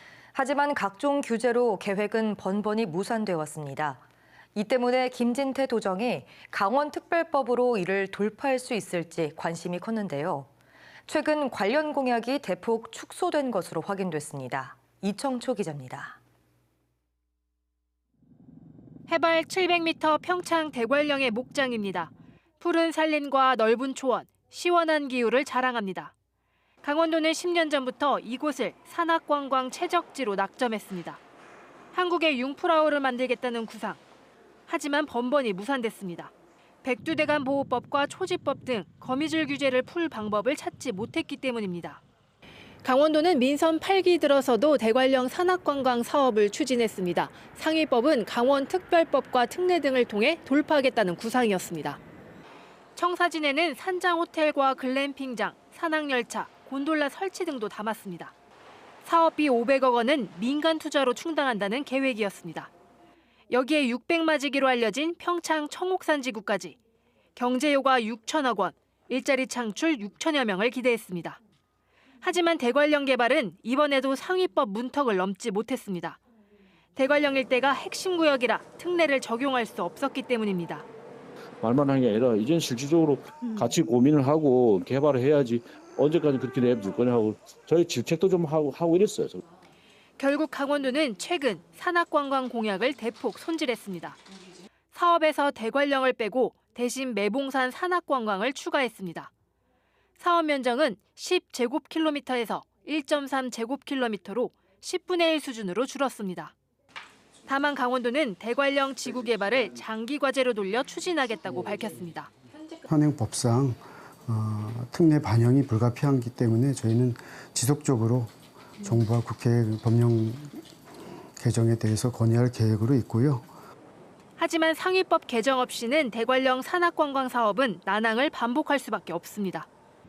하지만 각종 규제로 계획은 번번이 무산돼 왔습니다. 이 때문에 김진태 도정이 강원특별법으로 이를 돌파할 수 있을지 관심이 컸는데요. 최근 관련 공약이 대폭 축소된 것으로 확인됐습니다. 이청초 기자입니다. 해발 700m 평창 대관령의 목장입니다. 푸른 산림과 넓은 초원, 시원한 기후를 자랑합니다. 강원도는 10년 전부터 이곳을 산악관광 최적지로 낙점했습니다. 한국의 융프라우를 만들겠다는 구상. 하지만 번번이 무산됐습니다. 백두대간 보호법과 초지법 등 거미줄 규제를 풀 방법을 찾지 못했기 때문입니다. 강원도는 민선 8기 들어서도 대관령 산악관광 사업을 추진했습니다. 상위법은 강원특별법과 특례 등을 통해 돌파하겠다는 구상이었습니다. 청사진에는 산장 호텔과 글램핑장, 산악열차, 곤돌라 설치 등도 담았습니다. 사업비 500억 원은 민간 투자로 충당한다는 계획이었습니다. 여기에 600마지기로 알려진 평창 청옥산 지구까지 경제효과 6천억 원, 일자리 창출 6천여 명을 기대했습니다. 하지만 대관령 개발은 이번에도 상위법 문턱을 넘지 못했습니다. 대관령 일대가 핵심 구역이라 특례를 적용할 수 없었기 때문입니다. 말만 한게 아니라 이젠 실질적으로 같이 고민을 하고 개발을 해야지 언제까지 그렇게 내버릴 거냐 하고 저희 질책도 좀 하고 하고 이랬어요. 결국 강원도는 최근 산악관광 공약을 대폭 손질했습니다. 사업에서 대관령을 빼고 대신 매봉산 산악관광을 추가했습니다. 사업 면적은 10제곱킬로미터에서 1.3제곱킬로미터로 10분의 1 수준으로 줄었습니다. 다만 강원도는 대관령 지구 개발을 장기 과제로 돌려 추진하겠다고 밝혔습니다. 현행법상 어, 특례 반영이 불가피하기 때문에 저희는 지속적으로 정부와 국회 법령 개정에 대해서 건의할 계획으로 있고요. 하지만 상위법 개정 없이는 대관령 산악관광 사업은 난항을 반복할 수밖에 없습니다.